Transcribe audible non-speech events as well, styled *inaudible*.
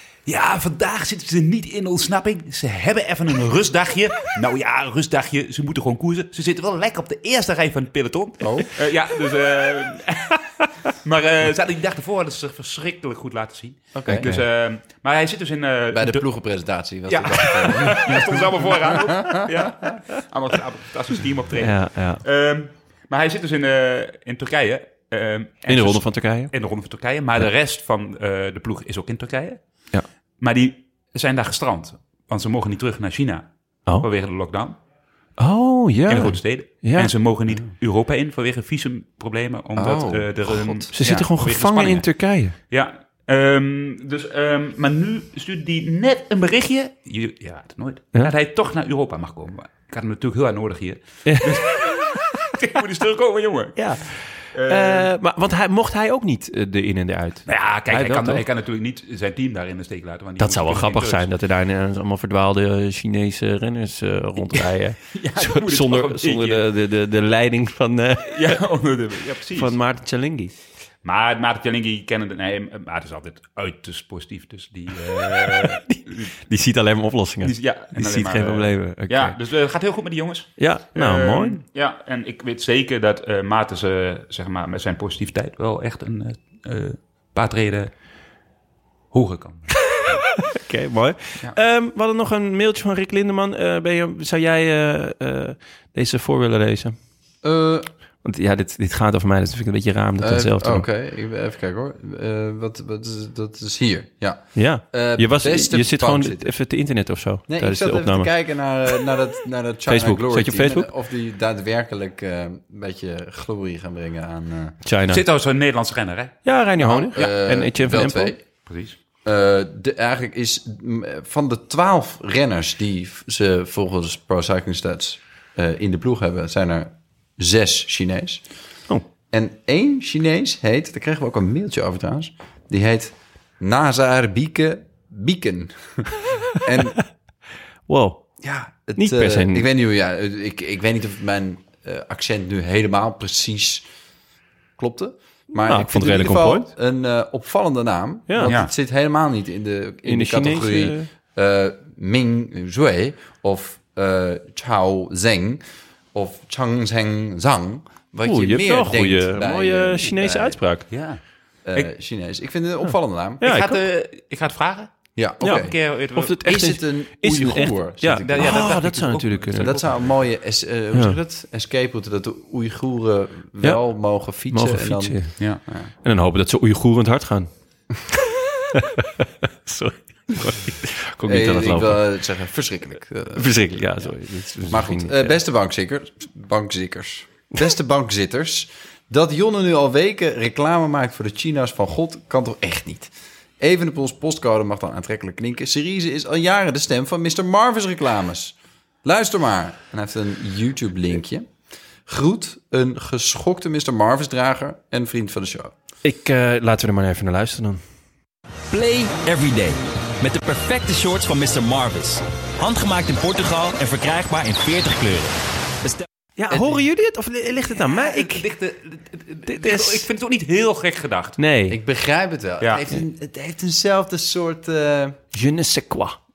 Ja, vandaag zitten ze niet in ontsnapping. Ze hebben even een rustdagje. *laughs* Nou ja, een rustdagje. Ze moeten gewoon koersen. Ze zitten wel lekker op de eerste rij van het peloton. Oh. ja, dus... eh, *laughs* maar eh, ze hadden die dag ervoor hadden ze zich verschrikkelijk goed laten zien. Oké. Dus, eh, maar hij zit dus in... eh, Bij de de- ploegenpresentatie. Was Ja. het dat. Hij stond ze allemaal vooraan. ook. Ja. Allemaal een fantastisch team optreden. Ja, ja. Ehm, maar hij zit dus in, eh, in Turkije. ehm, en In de ze- ronde van Turkije. in de Ronde van Turkije. Maar de rest van eh, de ploeg is ook in Turkije. Ja. Maar die zijn daar gestrand. Want ze mogen niet terug naar China Oh, vanwege de lockdown oh in de ja. grote steden. Ja. En ze mogen niet Europa in vanwege visumproblemen. Omdat Oh, eh, er, een- Ze ja, zitten gewoon vanwege de gevangen in spanningen. Turkije. Ja. Ehm, dus, ehm, maar nu stuurt die net een berichtje. Je, ja, het nooit. Ja. Dat hij toch naar Europa mag komen. Maar Ik had hem natuurlijk heel hard nodig hier. *laughs* Dus- ik moet eens terugkomen, jongen. Ja. Eh, maar, want hij, mocht hij ook niet eh, de in en de uit? Nou ja, Hij kijk, hij, wel, kan, toch? hij kan natuurlijk niet zijn team daar in de steek laten. Want die Dat zou wel moeten grappig zijn, natuurlijk dat er daar ineens allemaal verdwaalde eh, Chinese renners *laughs* eh, rondrijden. in rust. Ja, die Zo- moeten toch zonder een zonder beetje- de, de, de, de leiding van, eh, Ja, *laughs* onder de- ja, precies. van Maarten Chalingi. Maar Maarten Tjallingi kennen de... Nee, Maarten is altijd uiterst positief. Dus die... eh, *laughs* Die ziet alleen maar oplossingen. die Die, ja, en alleen ziet maar, geen eh, problemen. Oké. Ja, dus eh, het gaat heel goed met die jongens. ja, nou Eh, mooi. Ja, en ik weet zeker dat eh Maarten ze, zeg maar, met zijn positiviteit wel echt een eh, eh, paar treden hoger kan. Oké, mooi. Ja. Ehm, we hadden nog een mailtje van Rick Lindeman. Eh, ben je, zou jij eh, eh, deze voor willen lezen? Eh, Want ja, dit, dit gaat over mij, dus vind ik het een beetje raar om *laughs* dat Eh, dan zelf te Oké, doen. ik- even kijken hoor. Eh, wat, wat is, dat is hier, ja. Ja, Eh, je, was, beste je zit gewoon bankzitter. even te internet of zo Nee, ik tijdens zat de even te opname. kijken naar, eh, naar dat, naar dat China Facebook. Glory Zat je op team en Facebook? Of die daadwerkelijk eh, een beetje glorie gaan brengen aan... eh, China. Zit al zo'n Nederlands renner, hè? Ja, Reinier Honig. eh, en Etienne van wel Empel. twee. Precies. Eh, de, eigenlijk is mm, eh, van de twaalf renners die v- ze volgens Pro Cycling Stats eh, in de ploeg hebben, zijn er zes Chinees. Oh. En één Chinees heet, daar kregen we ook een mailtje over trouwens, die heet Nazar Bieke Bieken. *laughs* en Wow. ja, het, Niet per eh, se. ik weet niet hoe, ja, ik, ik weet niet of mijn eh, accent nu helemaal precies klopte. Maar Nou, ik vind vond het in ieder redelijk geval een eh, opvallende naam. Ja. want Ja. het zit helemaal niet in de, in In de, de Chinese- categorie eh, Ming Zhui of eh Chao Zeng of Chang Zeng Zang. Wat Oeh, je je, hebt meer wel een denkt goede, bij, mooie eh, Chinese bij- uitspraak. Ja. eh, eh, Ik- Chinees. Ik vind het een opvallende naam. Ja, ik, ik ga het, eh, ik ga het vragen. Ja, oké. Ja. Een keer, Of het echt Is het een is het echt- Oeigoer? Ja, Zit ik ja, te- ja, dat, Oh, dacht dat ik zou *laughs* ook. natuurlijk kunnen. dat zou een mooie es, eh, hoe Ja. zeg je dat? escape route, dat de Oeigoeren wel mogen fietsen. Mogen en dan- fietsen. En Ja. dan, hopen dat ze Oeigoerend hard *laughs* gaan. sorry. Ik kon niet aan Eh, het ik lopen. wil het zeggen, verschrikkelijk. Eh, Verschrikkelijk, ja, sorry. Dit is- Maar goed, ging eh, niet, beste bankzikkers, bankzikkers, *laughs* beste bankzitters, dat Jonne nu al weken reclame maakt voor de China's van God kan toch echt niet. Evenepoels postcode mag dan aantrekkelijk klinken. Cerise is al jaren de stem van Mr. Marvis reclames. Luister maar. En hij heeft een YouTube linkje. Groet een geschokte Mr. Marvis drager en vriend van de show. eh. Ik, eh, laten we er maar even naar luisteren dan. Play every day. Met de perfecte shorts van Mr. Marvis. Handgemaakt in Portugal en verkrijgbaar in 40 kleuren. Bestel... Ja, horen jullie het? Of li- ligt het aan mij? Ik, dit Ik is... vind eh, het ook niet heel gek gedacht. Nee. Ik begrijp het wel. Ja. Het, heeft een, het heeft eenzelfde soort... eh, Je ne sais quoi.